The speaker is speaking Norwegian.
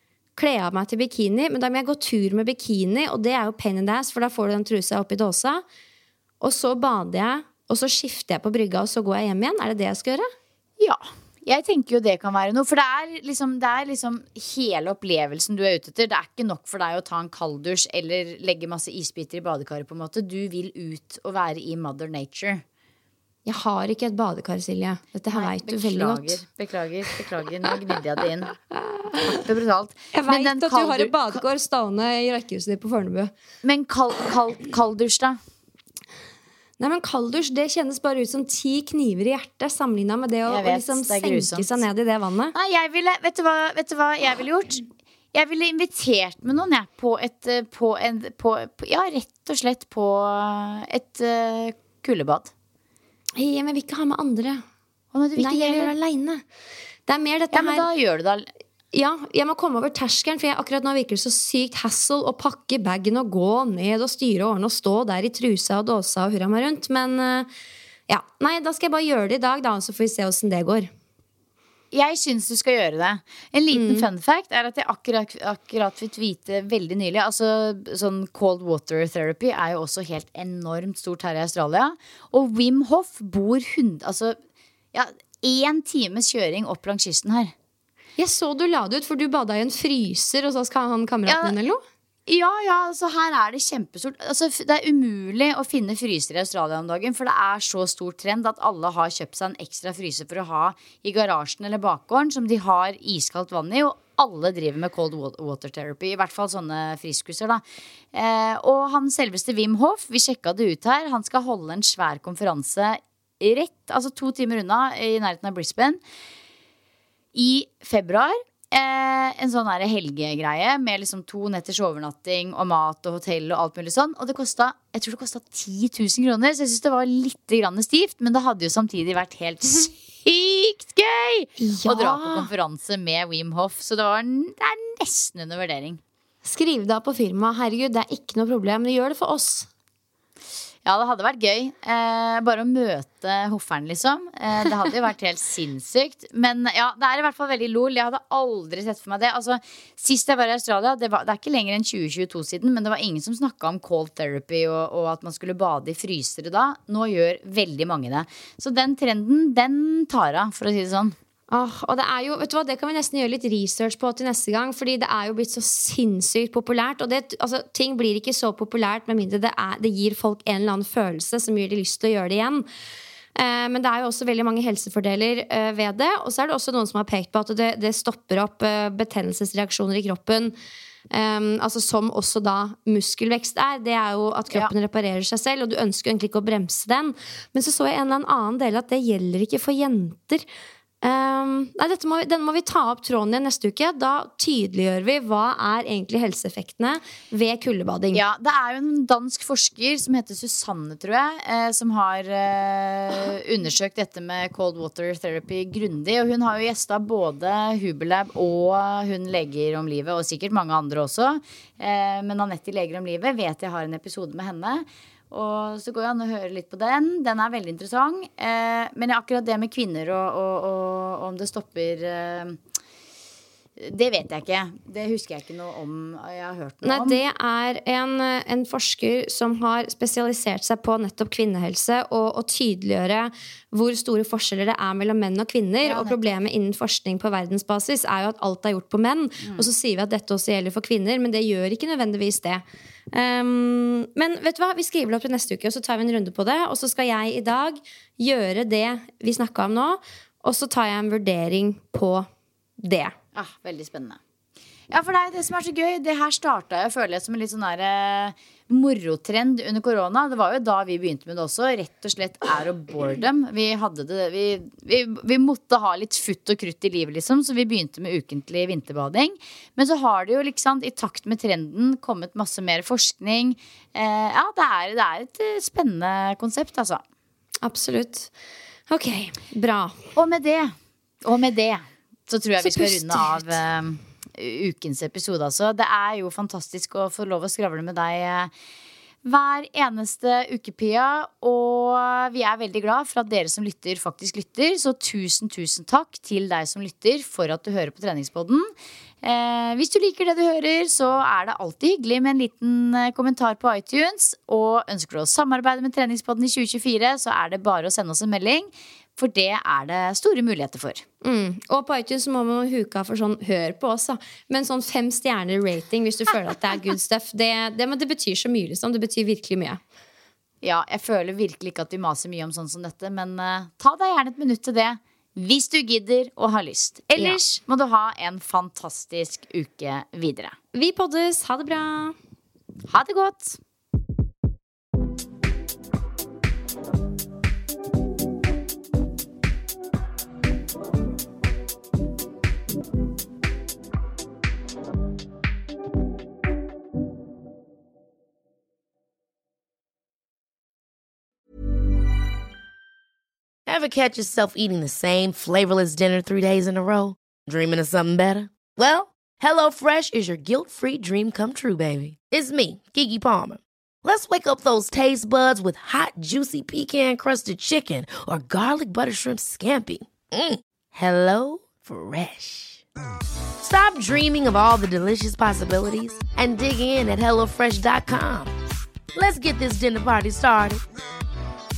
kle av meg til bikini? Men da må jeg gå tur med bikini, og det er jo pain in the ass, for da får du den trusa oppi dåsa. Og så bader jeg, og så skifter jeg på brygga, og så går jeg hjem igjen. Er det det jeg skal gjøre? Ja. Jeg tenker jo det kan være noe. For det er, liksom, det er liksom hele opplevelsen du er ute etter. Det er ikke nok for deg å ta en kalddusj eller legge masse isbiter i badekaret. på en måte Du vil ut og være i mother nature. Jeg har ikke et badekar, Silje. Dette her veit du veldig godt. Beklager, beklager. Nå gnidde jeg det inn. Hardt og brutalt. Jeg Men veit at du har et badekar stående i rekkehuset ditt på Fornebu. Men kald, kald, kalddusj, da? Nei, men Kalddusj det kjennes bare ut som ti kniver i hjertet sammenligna med det å, vet, liksom det er senke seg ned i det vannet. Nei, jeg ville, vet du hva, vet du hva jeg ville gjort? Jeg ville invitert med noen, jeg, på et eh, på en, på, på, Ja, rett og slett på et uh, kuldebad. Hey, men jeg vil ikke ha med andre. Å, nei, Nei, jeg vil det aleine. Det er mer dette Ja, men her da gjør du det al- Ja, jeg må komme over terskelen, for jeg, akkurat nå virker det så sykt hassle å pakke bagen og gå ned og styre og ordne og stå der i trusa og dåsa og hurra meg rundt. Men eh, ja, nei, da skal jeg bare gjøre det i dag, da, så får vi se åssen det går. Jeg syns du skal gjøre det. En liten fun fact er at jeg akkurat, akkurat fikk vite veldig nylig Altså sånn Cold water therapy er jo også helt enormt stort her i Australia. Og Wim Hoff bor hund... Altså ja, én times kjøring opp langs kysten her. Jeg så du la det ut, for du bada i en fryser, og så skal han kameraten Ja. eller noe? Ja, ja, altså her er det kjempestort. Altså, det er umulig å finne fryser i Australia om dagen, for det er så stor trend at alle har kjøpt seg en ekstra fryser for å ha i garasjen eller bakgården, som de har iskaldt vann i. Og alle driver med cold water therapy, i hvert fall sånne friskuser. da eh, Og han selveste Wim Hoff, vi sjekka det ut her, han skal holde en svær konferanse rett, altså to timer unna, i nærheten av Brisbane i februar. Eh, en sånn helgegreie med liksom to netters overnatting og mat og hotell og alt mulig sånn. Og det kosta jeg tror det kosta 10 000 kroner, så jeg syns det var litt grann stivt. Men det hadde jo samtidig vært helt sykt gøy å dra på konferanse med Wim Hoff. Så det, var, det er nesten under vurdering. Skriv deg på firmaet. Herregud, det er ikke noe problem. Men gjør det for oss. Ja, det hadde vært gøy. Eh, bare å møte hofferen, liksom. Eh, det hadde jo vært helt sinnssykt. Men ja, det er i hvert fall veldig lol. Jeg hadde aldri sett for meg det. Altså, Sist jeg var i Australia, det, var, det er ikke lenger enn 2022 siden, men det var ingen som snakka om cold therapy og, og at man skulle bade i frysere da. Nå gjør veldig mange det. Så den trenden, den tar av, for å si det sånn. Åh, og det er jo, vet du hva, det kan vi nesten gjøre litt research på til neste gang. Fordi det er jo blitt så sinnssykt populært. Og det, altså, ting blir ikke så populært med mindre det, er, det gir folk en eller annen følelse som gir de lyst til å gjøre det igjen. Eh, men det er jo også veldig mange helsefordeler eh, ved det. Og så er det også noen som har pekt på at det, det stopper opp eh, betennelsesreaksjoner i kroppen. Um, altså Som også da muskelvekst er. Det er jo at kroppen reparerer seg selv, og du ønsker egentlig ikke å bremse den. Men så så jeg en eller annen del at det gjelder ikke for jenter. Um, nei, må denne må vi ta opp tråden igjen neste uke. Da tydeliggjør vi hva er egentlig helseeffektene ved kuldebading. Ja, Det er jo en dansk forsker som heter Susanne, tror jeg, eh, som har eh, undersøkt dette med cold water therapy grundig. Og hun har jo gjesta både Huberlab og hun Leger om livet, og sikkert mange andre også. Eh, men Anette i Leger om livet vet jeg har en episode med henne. Og så går det an å høre litt på den. Den er veldig interessant. Eh, men akkurat det med kvinner og, og, og om det stopper eh, Det vet jeg ikke. Det husker jeg ikke noe om. Jeg har hørt noe Nei, om. det er en, en forsker som har spesialisert seg på nettopp kvinnehelse og å tydeliggjøre hvor store forskjeller det er mellom menn og kvinner. Ja, og problemet innen forskning på verdensbasis er jo at alt er gjort på menn. Mm. Og så sier vi at dette også gjelder for kvinner, men det gjør ikke nødvendigvis det. Um, men vet du hva, vi skriver det opp til neste uke, og så tar vi en runde på det. Og så skal jeg i dag gjøre det vi snakka om nå, og så tar jeg en vurdering på det. Ah, veldig spennende. Ja, for det er det som er så gøy. Det her starta jeg føler jeg som en litt sånn der, eh, morotrend under korona. Det var jo da vi begynte med det også. Rett og slett er og boredom. Vi, hadde det, vi, vi, vi måtte ha litt futt og krutt i livet, liksom, så vi begynte med ukentlig vinterbading. Men så har det jo, liksom, i takt med trenden, kommet masse mer forskning. Eh, ja, det er, det er et eh, spennende konsept, altså. Absolutt. Ok, bra. Og med det, og med det, så tror jeg vi skal runde av ut. eh, ukens episode, altså. Det er jo fantastisk å få lov å skravle med deg eh, hver eneste uke, Pia. Og vi er veldig glad for at dere som lytter, faktisk lytter. Så tusen, tusen takk til deg som lytter for at du hører på Treningspodden. Eh, hvis du liker det du hører, så er det alltid hyggelig med en liten eh, kommentar på iTunes. Og ønsker du å samarbeide med Treningspodden i 2024, så er det bare å sende oss en melding. For det er det store muligheter for. Mm. Og på iTunes må man huke av for sånn hør på oss, da. Men sånn fem stjerner rating hvis du føler at det er good stuff, det, det, men det betyr så mye, liksom. Det betyr virkelig mye. Ja, jeg føler virkelig ikke at vi maser mye om sånn som dette, men uh, ta deg gjerne et minutt til det. Hvis du gidder og har lyst. Ellers må du ha en fantastisk uke videre. Vi poddes. Ha det bra. Ha det godt. Ever catch yourself eating the same flavorless dinner three days in a row? Dreaming of something better? Well, HelloFresh is your guilt-free dream come true, baby. It's me, Kiki Palmer. Let's wake up those taste buds with hot, juicy pecan-crusted chicken or garlic butter shrimp scampi. Mm. Hello Fresh. Stop dreaming of all the delicious possibilities and dig in at HelloFresh.com. Let's get this dinner party started.